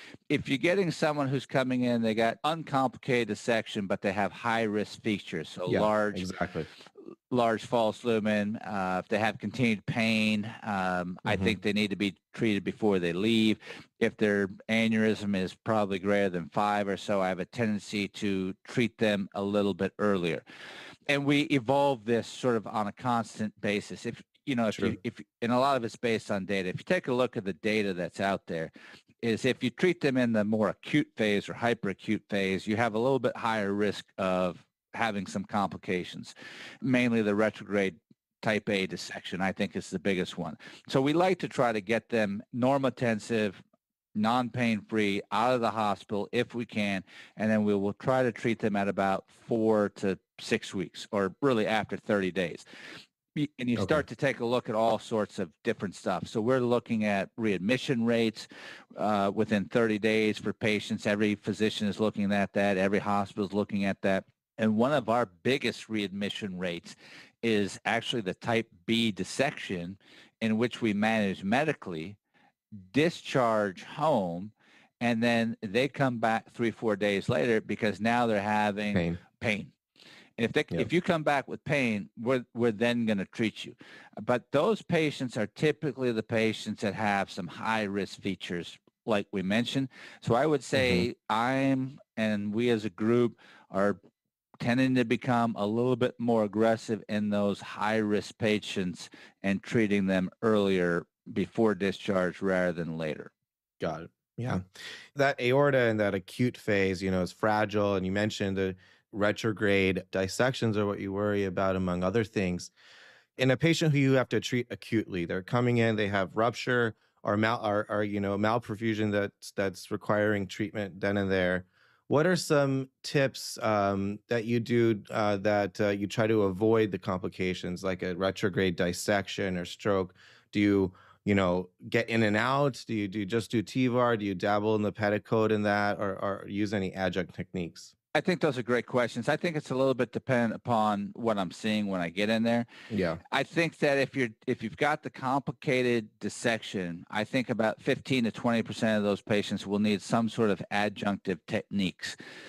If you're getting someone who's coming in, they got uncomplicated section, but they have high risk features, so yeah, large, exactly large false lumen. Uh, if they have continued pain, um, mm-hmm. I think they need to be treated before they leave. If their aneurysm is probably greater than five or so, I have a tendency to treat them a little bit earlier. And we evolve this sort of on a constant basis. If you know, if True. you, if and a lot of it's based on data. If you take a look at the data that's out there, is if you treat them in the more acute phase or hyperacute phase, you have a little bit higher risk of having some complications, mainly the retrograde type A dissection, I think is the biggest one. So we like to try to get them normotensive, non-pain free out of the hospital if we can, and then we will try to treat them at about four to six weeks or really after 30 days. And you okay. start to take a look at all sorts of different stuff. So we're looking at readmission rates uh, within 30 days for patients. Every physician is looking at that. Every hospital is looking at that. And one of our biggest readmission rates is actually the type B dissection in which we manage medically, discharge home, and then they come back three, four days later because now they're having pain. pain. And if they, yep. if you come back with pain, we're, we're then going to treat you. But those patients are typically the patients that have some high risk features like we mentioned. So I would say mm-hmm. I'm and we as a group are tending to become a little bit more aggressive in those high-risk patients and treating them earlier before discharge rather than later. Got it. Yeah. That aorta and that acute phase, you know, is fragile. And you mentioned the retrograde dissections are what you worry about, among other things. In a patient who you have to treat acutely, they're coming in, they have rupture or mal or, or you know, malperfusion that's that's requiring treatment then and there what are some tips um, that you do uh, that uh, you try to avoid the complications, like a retrograde dissection or stroke? Do you, you know, get in and out? Do you do you just do TEVAR? Do you dabble in the petticoat in that, or, or use any adjunct techniques? I think those are great questions. I think it's a little bit dependent upon what I'm seeing when I get in there. Yeah. I think that if you're if you've got the complicated dissection, I think about 15 to 20 percent of those patients will need some sort of adjunctive techniques.